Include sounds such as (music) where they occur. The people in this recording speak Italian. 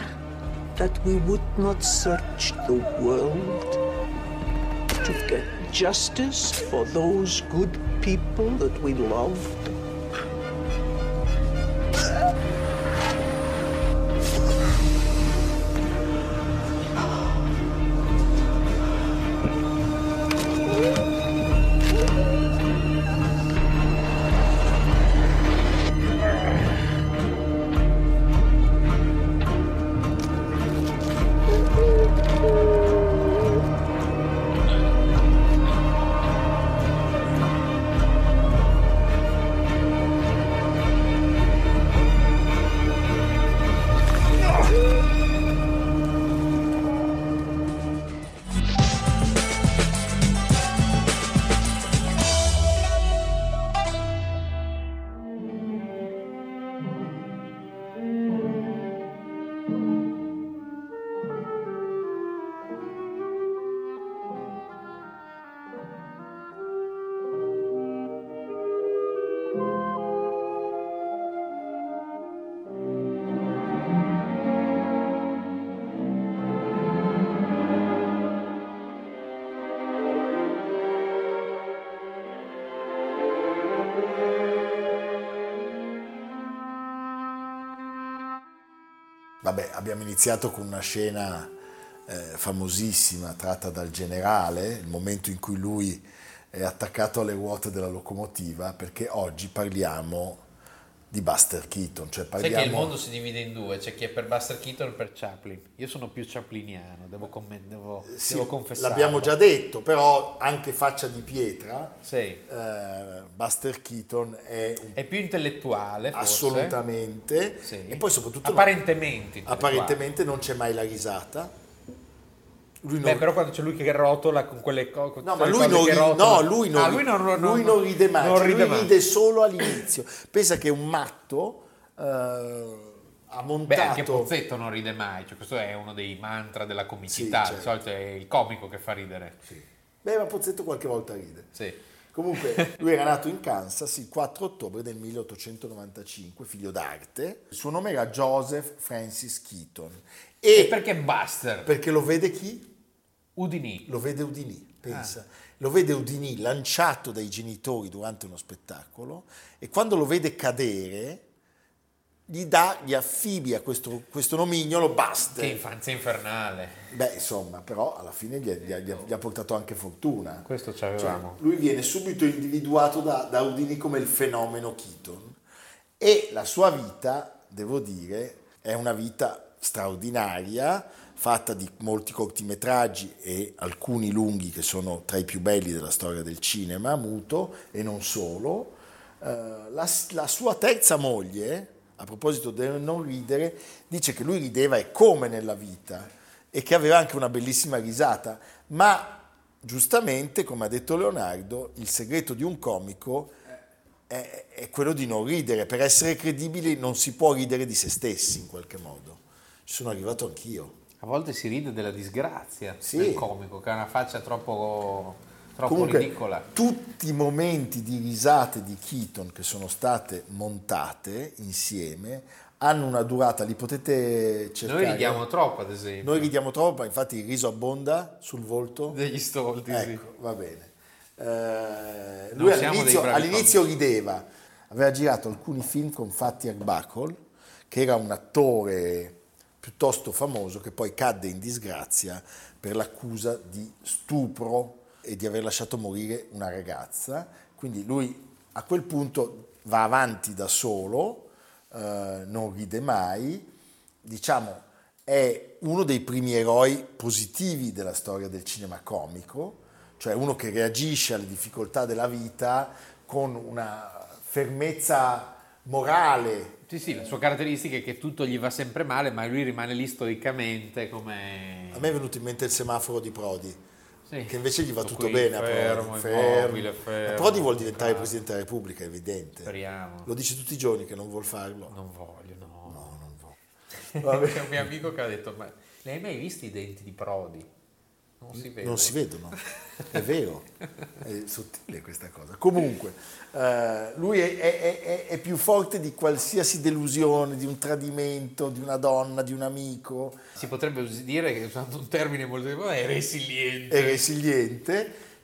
that we would not search the world to get justice for those good people that we loved? Vabbè, abbiamo iniziato con una scena eh, famosissima tratta dal generale, il momento in cui lui è attaccato alle ruote della locomotiva, perché oggi parliamo di Buster Keaton, cioè Sai parliamo... che il mondo si divide in due, c'è chi è per Buster Keaton e per Chaplin. Io sono più chapliniano, devo, confessare. devo, Eh, Sì, devo confessarlo. l'abbiamo già detto, però anche faccia di pietra, Sì. eh, Buster Keaton è un È più intellettuale, forse. assolutamente Sì. e poi soprattutto non- Apparentemente. intellettuale. apparentemente non c'è mai la risata lui non, Beh, però quando c'è lui che rotola con quelle cose. Ah, no, ma lui non, ri- no, lui non, lui non, non- lui non ride mai non cioè, ride lui mai. ride solo all'inizio pensa che un matto eh, ha Beh, anche montato Pozzetto non ride mai, cioè, questo è uno dei mantra della comicità, Sì, di certo. solito è il comico che fa ridere. beh ma Pozzetto qualche volta ride Sì. Comunque, lui era nato in Kansas il 4 ottobre del 1895, figlio d'arte. Il suo nome era Joseph Francis Keaton. E, E perché Buster? perché lo vede chi? Udini. Lo vede Udinì, pensa. Lo vede Udinì lanciato dai genitori durante uno spettacolo e quando lo vede cadere gli dà, gli affibia questo, questo nomignolo, basta. Che infanzia infernale. Beh, insomma, però alla fine gli, gli- gli- gli ha portato anche fortuna. Questo ci Cioè, avevamo. lui viene subito individuato da, da Houdini come il fenomeno Keaton e la sua vita, devo dire, è una vita straordinaria, fatta di molti cortometraggi e alcuni lunghi che sono tra i più belli della storia del cinema, muto e non solo. Eh, la, la sua terza moglie, a proposito del non ridere, dice che lui rideva e come nella vita e che aveva anche una bellissima risata, ma giustamente, come ha detto Leonardo, il segreto di un comico è, è quello di non ridere. Per essere credibili non si può ridere di se stessi in qualche modo. Ci sono arrivato anch'io. Cioè, A volte si ride della disgrazia Sì. del comico, che ha una faccia troppo, troppo Comunque, ridicola. tutti i momenti di risate di Keaton che sono state montate insieme hanno una durata, li potete cercare. Noi ridiamo troppo, ad esempio. Noi ridiamo troppo, infatti il riso abbonda sul volto. Degli stolti, sì. Ecco, va bene. Eh, lui siamo dei all'inizio, bravi all'inizio rideva, aveva girato alcuni film con Fatty Arbuckle, che era un attore piuttosto famoso che poi cadde in disgrazia per l'accusa di stupro e di aver lasciato morire una ragazza. Quindi lui a quel punto va avanti da solo, eh, non ride mai, diciamo è uno dei primi eroi positivi della storia del cinema comico, cioè uno che reagisce alle difficoltà della vita con una fermezza morale. Sì, sì, la sua caratteristica è che tutto gli va sempre male, ma lui rimane lì stoicamente come... A me è venuto in mente il semaforo di Prodi, Sì. che invece gli va Sto tutto qui bene a fermo, Prodi. immobile, fermo. Prodi vuol diventare Presidente della Repubblica, è evidente. Speriamo. Lo dice tutti i giorni che non vuol farlo. Non voglio, no. No, non vuole. (laughs) C'è un mio amico che ha detto, ma le hai mai visti i denti di Prodi? Non si vedono. Non si vedono, è vero, è sottile questa cosa. Comunque, eh, lui è, è- è- è- è più forte di qualsiasi delusione, di un tradimento, di una donna, di un amico, Si potrebbe us- dire che usando un termine molto è resiliente. è resiliente,